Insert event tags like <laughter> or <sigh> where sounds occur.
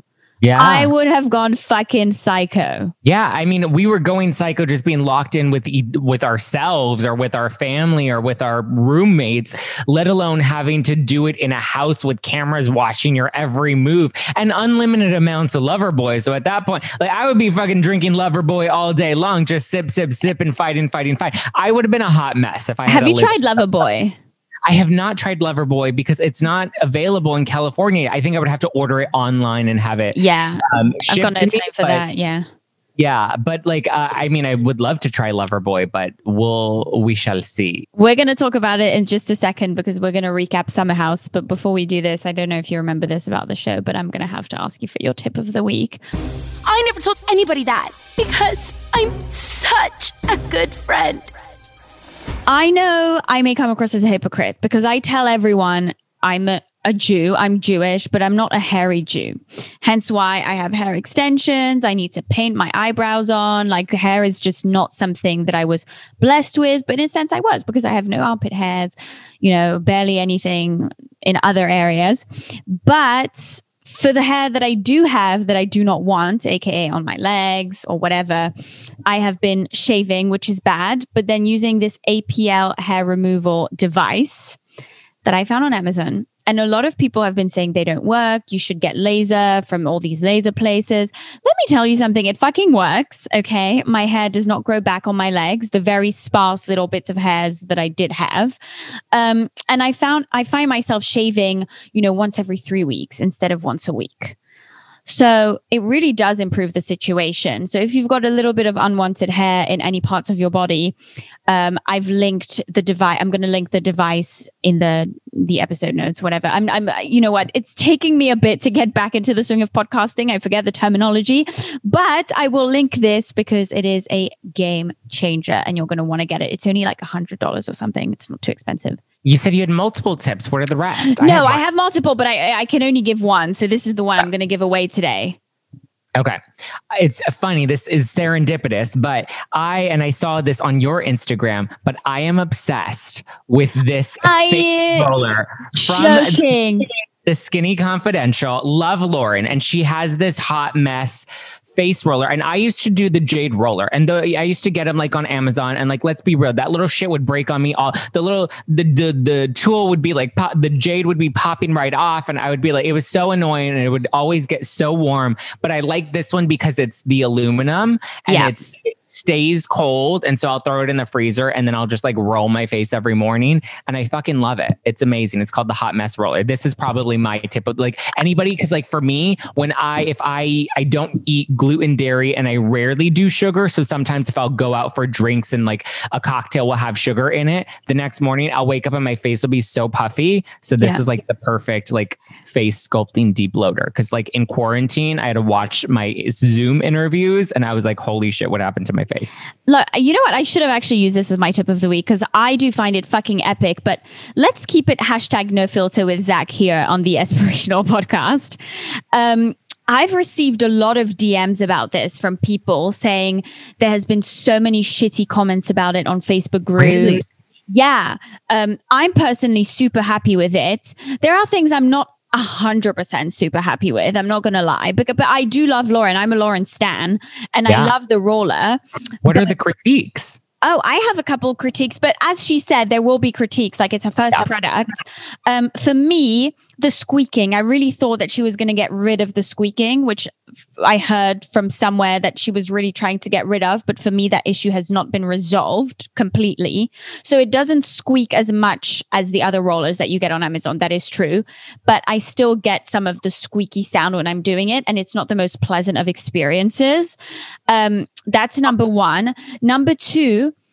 Yeah. I would have gone fucking psycho. Yeah, I mean, we were going psycho just being locked in with with ourselves or with our family or with our roommates, let alone having to do it in a house with cameras watching your every move and unlimited amounts of Loverboy. So at that point, like I would be fucking drinking Loverboy all day long, just sip, sip, sip, and fighting, fighting, fight. I would have been a hot mess if I had Have you live- tried Loverboy? I have not tried Loverboy because it's not available in California. I think I would have to order it online and have it Yeah. um, I've shipped got no to me, time for but- that. Yeah. yeah, but like, uh, I mean, I would love to try Loverboy, but we'll we shall see. We're going to talk about it in just a second because we're going to recap Summer House. But before we do this, I don't know if you remember this about the show, but I'm going to have to ask you for your tip of the week. I never told anybody that because I'm such a good friend. I know I may come across as a hypocrite because I tell everyone I'm a, a Jew, I'm Jewish, but I'm not a hairy Jew. Hence why I have hair extensions. I need to paint my eyebrows on. Like hair is just not something that I was blessed with, but in a sense I was because I have no armpit hairs, you know, barely anything in other areas. But for the hair that I do have that I do not want, aka on my legs or whatever, I have been shaving, which is bad, but then using this IPL hair removal device that I found on Amazon. And a lot of people have been saying they don't work. You should get laser from all these laser places. Let me tell you something. It fucking works. Okay. My hair does not grow back on my legs, the very sparse little bits of hairs that I did have. Um, and I found, I find myself shaving, you know, once every three weeks instead of once a week. So it really does improve the situation. So if you've got a little bit of unwanted hair in any parts of your body, um, I've linked the device. I'm going to link the device in the the episode notes, whatever. I'm, I'm, you know what? It's taking me a bit to get back into the swing of podcasting. I forget the terminology, but I will link this because it is a game changer, and you're going to want to get it. It's only like a hundred dollars or something. It's not too expensive. You said you had multiple tips. What are the rest? no, one. I have multiple, but I I can only give one. So this is the one I'm going to give away today. Okay. It's funny. This is serendipitous, but I, and I saw this on your Instagram, but I am obsessed with this I- roller from Joking. the Skinny Confidential. Love Lauren. And she has this hot mess face roller. And I used to do the jade roller and the, I used to get them like on Amazon and like, let's be real, that little shit would break on me all the little, the, the, the tool would be like, pop, the jade would be popping right off. And I would be like, it was so annoying and it would always get so warm. But I like this one because it's the aluminum and Yeah. it's, it stays cold. And so I'll throw it in the freezer and then I'll just like roll my face every morning. And I fucking love it. It's amazing. It's called the hot mess roller. This is probably my tip of like anybody. Cause like for me, when I, if I, I don't eat gluten, dairy, and I rarely do sugar. So sometimes if I'll go out for drinks and like a cocktail will have sugar in it, the next morning I'll wake up and my face will be so puffy. So this Yeah. is like the perfect like face sculpting debloater. Cause like in quarantine, I had to watch my Zoom interviews and I was like, holy shit, what happened to my face? Look, you know what? I should have actually used this as my tip of the week because I do find it fucking epic. But let's keep it hashtag no filter with Zach here on the <laughs> Aspirational podcast. Um, I've received a lot of DMs about this from people saying there has been so many shitty comments about it on Facebook groups. Really? Yeah. Um, I'm personally super happy with it. There are things I'm not a hundred percent super happy with. I'm not gonna lie, but but I do love Lauren. I'm a Lauren stan, and Yeah. I love the roller. What are the critiques? Oh, I have a couple critiques, but as she said, there will be critiques. Like it's her first Yeah. product. Um, for me, the squeaking, I really thought that she was going to get rid of the squeaking, which I heard from somewhere that she was really trying to get rid of. But for me, that issue has not been resolved completely. So it doesn't squeak as much as the other rollers that you get on Amazon. That is true. But I still get some of the squeaky sound when I'm doing it. And it's not the most pleasant of experiences. Um, that's number one. Number two,